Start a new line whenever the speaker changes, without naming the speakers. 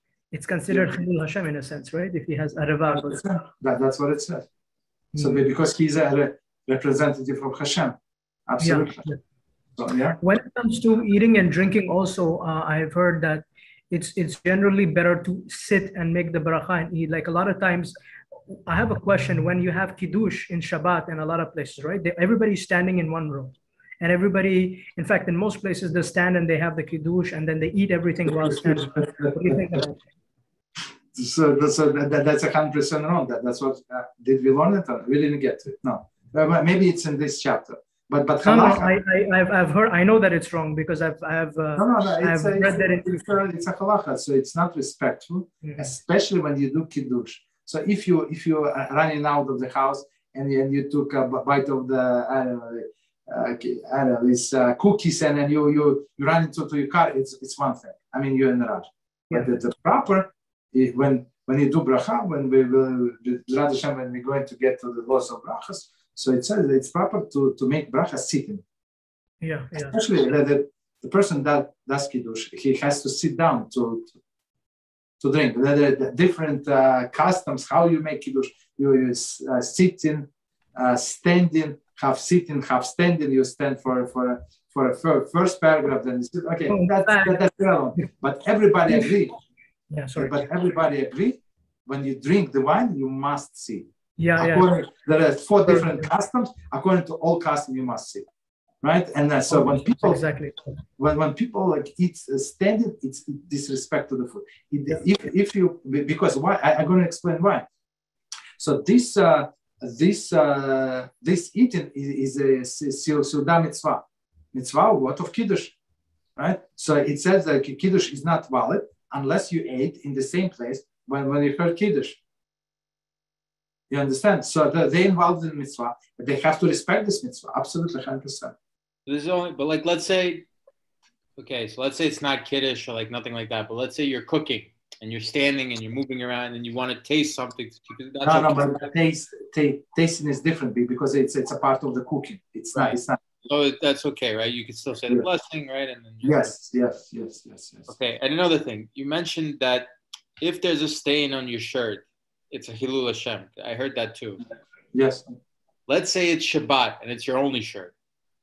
it's considered Chilul yeah. Hashem in a sense, right? If he has a revav.
That, that's what it says. So mm. because he's a re- representative of Hashem. Absolutely. Yeah. So, yeah.
When it comes to eating and drinking, also, uh, I've heard that it's it's generally better to sit and make the bracha and eat. Like a lot of times, I have a question when you have kiddush in Shabbat in a lot of places, right? They, everybody's standing in one row, and everybody, in fact, in most places, they stand and they have the kiddush and then they eat everything while standing. what do you think about that?
So, so that, that's a hundred percent wrong. That that's what uh, did we learn it? Or we didn't get to it. No, uh, maybe it's in this chapter. But but
no, no, I, I have I've heard I know that it's wrong because I've I've uh,
no, no, no, it's, I've a, read that it's, a, it's a halacha, so it's not respectful, mm-hmm. especially when you do kiddush. So if you if you are running out of the house and, and you took a bite of the I don't know, uh, I don't know these uh, cookies and then you you you run into to your car, it's it's one thing. I mean you're in a rush. Yeah. But the, the proper when when you do bracha, when we will when we're going to get to the laws of brachas, so it says it's proper to, to make bracha sitting.
Yeah, yeah.
Especially the, the, the person that does kiddush, he has to sit down to to, to drink. The, the, the different uh, customs, how you make kiddush, you, you uh, sitting, uh, standing, half sitting, half standing. You stand for for for a first paragraph, then sit. Okay, oh, that's that, that's relevant. But everybody agree.
Yeah, sorry.
But everybody agree. When you drink the wine, you must sit.
Yeah, according,
yeah. There are four different customs. According to all customs, you must see, right? And uh, so when people
exactly
when, when people like eat uh, standing, it's disrespect to the food. It, yeah. If if you because why I, am going to explain why. So this uh, this uh, this eating is, is a suda mitzvah. Mitzvah what of kiddush, right? So it says that kiddush is not valid unless you ate in the same place when when you heard kiddush. You understand? So the, they involved in mitzvah, they have to respect this mitzvah. Absolutely, hundred percent.
There's only, but like, let's say, okay, so let's say it's not kiddush or like nothing like that. But let's say you're cooking and you're standing and you're moving around and you want to taste something.
no, no, but taste, taste, tasting is different because it's it's a part of the cooking. It's right. not. It's not.
So that's okay, right? You can still say the yeah. blessing, right? And then
yes, yes, yes, yes, yes.
Okay, and another thing, you mentioned that if there's a stain on your shirt, it's a Hilul Hashem. I heard that too.
Yes.
Let's say it's Shabbat and it's your only shirt.